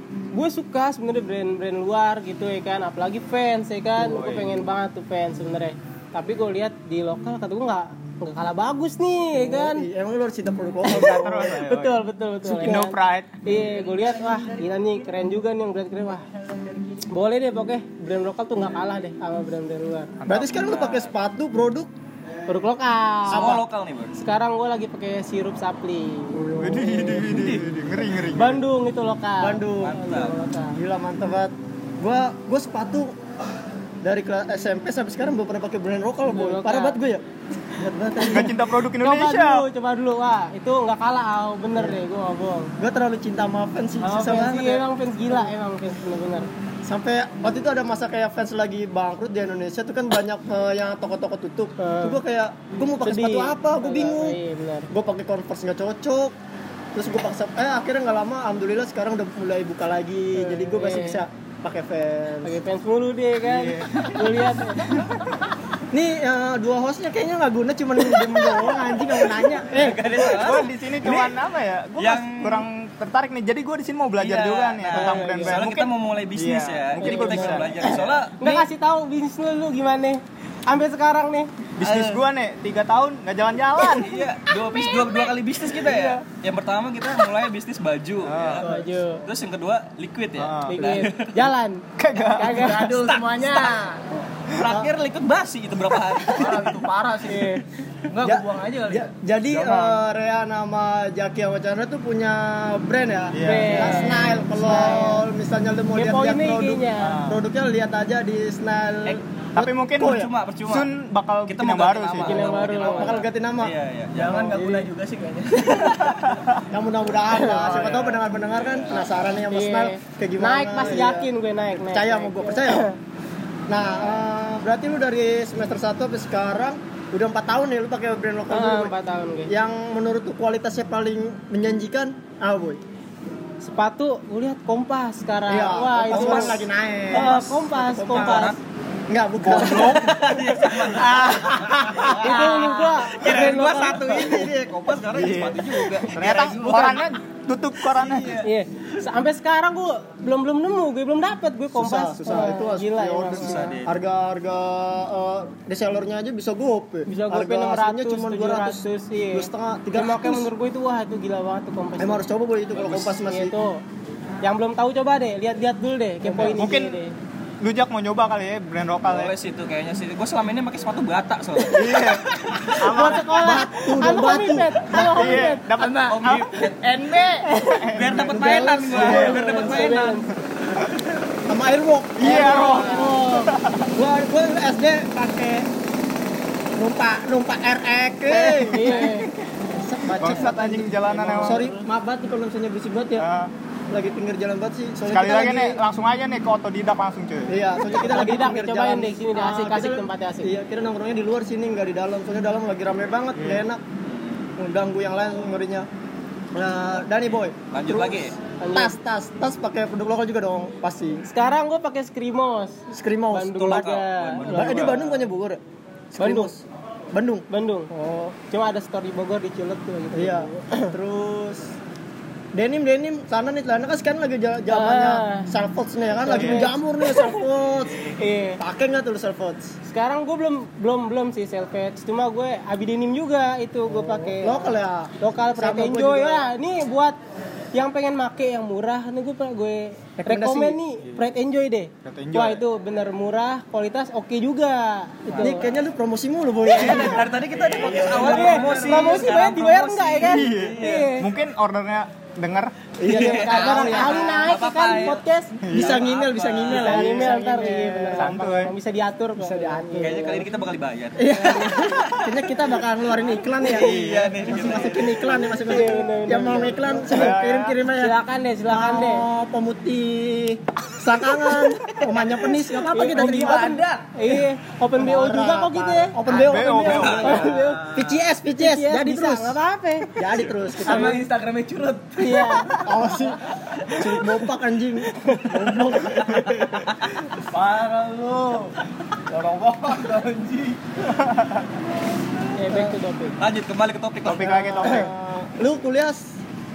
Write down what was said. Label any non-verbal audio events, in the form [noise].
gue suka sebenarnya brand-brand luar gitu ya kan apalagi fans ya kan gue pengen banget tuh fans sebenarnya tapi gue lihat di lokal kata gue nggak nggak kalah bagus nih ya kan Hmm. Iya, emang lu harus cinta produk [laughs] lokal Terus, ayo, ayo. betul betul betul ya Indo kan? Pride. iya gue lihat wah gila nih keren juga nih yang brand keren wah boleh deh pokoknya brand lokal tuh nggak kalah deh sama brand-brand luar berarti sekarang lu pakai sepatu produk produk lokal Semua lokal nih bro. sekarang gue lagi pakai sirup sapli Widih, widih, widih, widih. ngeri ngeri. Bandung itu lokal Bandung Mantap. lokal gila mantap banget gua gua sepatu dari kelas SMP sampai sekarang belum pernah pakai brand lokal boy lokal. parah banget gua ya Berat [laughs] banget anjing. Gak cinta produk coba Indonesia. dulu coba dulu wah itu nggak kalah Au. bener deh gue bohong gua terlalu cinta sama fans sih Emang susah fans banget iya, ya. emang fans gila emang fans bener-bener sampai waktu itu ada masa kayak fans lagi bangkrut di Indonesia tuh kan banyak eh, yang toko-toko tutup Eh. tuh gua kayak gua mau pakai Sedih. sepatu apa gua bingung Iya bener gue pakai converse nggak cocok terus gue paksa eh akhirnya nggak lama alhamdulillah sekarang udah mulai buka lagi jadi gue masih iya. bisa pakai fans pakai fans mulu deh kan Iya. Lu lihat nih eh, dua hostnya kayaknya nggak guna cuman diem [laughs] doang anjing nggak mau nanya eh Iya. Gue di sini cuman apa ya? Gue yang- kurang tertarik nih. Jadi gue di sini mau belajar Iya, juga nih nah, tentang iya. brand-brand. Soalnya kita mau mulai bisnis Iya, ya. mungkin Jadi gua kita bisa bisa. belajar. Soalnya nggak kasih tahu bisnis lu, lu gimana ambil sekarang nih bisnis gue nih tiga tahun nggak [laughs] jalan-jalan. Iya, dua, bis, dua, dua kali bisnis kita ya. Yang pertama kita mulai bisnis baju. ya. baju Terus yang kedua liquid ya. Ah. dikit jalan Kagak. kagak aduh semuanya Terakhir liquid basi itu berapa hari? parah sih nggak gue buang Iya, aja kali jadi eh, Rea nama Jaki sama Chandra tuh punya brand ya Iya. Nah, Snail kalau misalnya lu mau Dia lihat-lihat poinnya produk Ah, kayaknya. Iya. produknya lihat aja di Snail Eh, Tapi mungkin Oh, iya. Percuma, percuma. Sun bakal Kita bikin yang mau baru ganti sih. nama. bikin yang baru bakal ganti nama Iya, iya. Jangan nggak guna juga sih kayaknya. Ya mudah-mudahan Iya, lah. Siapa tahu pendengar-pendengar kan penasaran nih sama Iya. Snell kayak gimana. naik pasti Iya. yakin gue naik naik naik. Percaya Ah, sama gue, percaya. Nah, eh, berarti lu dari semester 1 sampai sekarang udah 4 tahun ya lu pakai brand lokal Ah, dulu. Boy. empat tahun gue Yang menurut tuh kualitasnya paling menjanjikan apa, Boy? sepatu gue lihat kompas sekarang Iya, Nah, wah kompas itu sekarang lagi naik. Ah, kompas kompas Enggak, bukan. itu menurut gue Kirain brand gua lokal. satu ini dia. Kopas Iya, sekarang jadi sepatu juga. Iya, Ternyata korannya tutup korannya. Iya, sampai sekarang gue belum belum nemu, gue belum dapet gue Susah, kompas. susah. Wah, itu ya, harus Oh, gila pre-order. emang. Susah deh. Harga-harga eh, resellernya aja bisa gope. Bisa gue Harga pengen 600, aslinya cuma 200, 700, iya. 2,5, Tiga makanya 300. menurut gue itu wah itu gila banget tuh kompas. Emang harus coba boy itu kalau kompas Iya, masih itu. Yang belum tahu coba deh, lihat-lihat dulu deh kepo ini. Mungkin gini deh. lu Jak mau nyoba kali ya brand lokal ya. Boleh sih itu kayaknya sih. Gue selama ini pakai sepatu bata soalnya. buat sekolah. Halo batu. Homipet, halo Iya, Homipet. dapat Om Gip. NB. Biar dapat mainan gua. Biar dapat mainan. sama airwalk. Iya, Roh. Oh. gua gua SD pakai numpak numpak RX. eh. Iya. Bacot. Bangsat anjing jalanan emang. Sorry, maaf banget nih kalau misalnya berisik banget ya. Ah, Lagi pinggir jalan banget sih. Soalnya sekali kita lagi nih langsung aja nih ke otodidak langsung cuy. Iya, soalnya kita lagi Otodidak, pinggir dicobain jalan. deh, sini deh, Ah, asik, kita- asik, tempatnya asik. Iya, kita nongkrongnya di luar sini nggak di dalam. Soalnya dalam lagi rame banget, nggak Iya. enak. Mengganggu yang lain ngerinya. Nah, Dani boy. Lanjut terus lagi. Tas, tas, tas pakai produk lokal juga dong, pasti. Sekarang gue pakai Skrimos. Skrimos. Bandung lokal. ada. Bandung. Ba- eh, dia Oh, Bandung bukannya Bogor? ya? Bandung. Skrimos. Bandung. Bandung. Oh, Cuma ada store di Bogor di Cilet tuh gitu. iya. [clears throat] Terus denim denim sana nih celana kan sekarang lagi ja- zamannya Ah. selfots nih ya kan lagi Iya. menjamur nih selfots. Iya. Pakai nggak tuh selfots? Sekarang gue belum belum belum sih selfage, cuma gue abidenim juga itu gue pakai. Lokal ya. Lokal Sama Pride gua Enjoy. juga. Wah, ini buat yang pengen make yang murah, nih gue gue Rekomendasi. rekomend nih Pride Enjoy deh. Pride Enjoy. Wah itu bener murah, kualitas oke juga. Itu. Ini kayaknya lu promosi mulu boy. Dari tadi kita di podcast awal Awalnya promosi, promosi. Iya, promosi sekarang banyak dibayar promosi. enggak ya kan? Iya. Mungkin ordernya denger Iya, Kadang kali naik iya. Nggak kan apa-apa, ya. podcast. Bisa ngimel, bisa ngimel Bisa ya. email ntar iya, bener. Santuy. Gampang. bisa diatur kok. Bisa diatur. Kayaknya kali ini kita bakal dibayar. Kayaknya kita bakal ngeluarin iklan ya. Iya nih. Masukin iklan nih, masukin. Yang mau iklan, suruh kirim-kirim aja. Silakan deh, silakan deh. Mau pemutih selangkangan, pemanya penis, nggak apa-apa kita terima. Iya, open BO juga kok gitu ya. Open BO, open BO, BO. BO. Open BO. VCS, VCS, Iya, jadi bisa, terus. nggak apa-apa. Jadi terus kita Sama Instagramnya curut. Iya. Oh sih, sulit bopak anjing. Goblok. Parah lu. Orang bohong anjing. Eh, back to topic. Lanjut kembali ke topik. topik lagi topik. Lu kuliah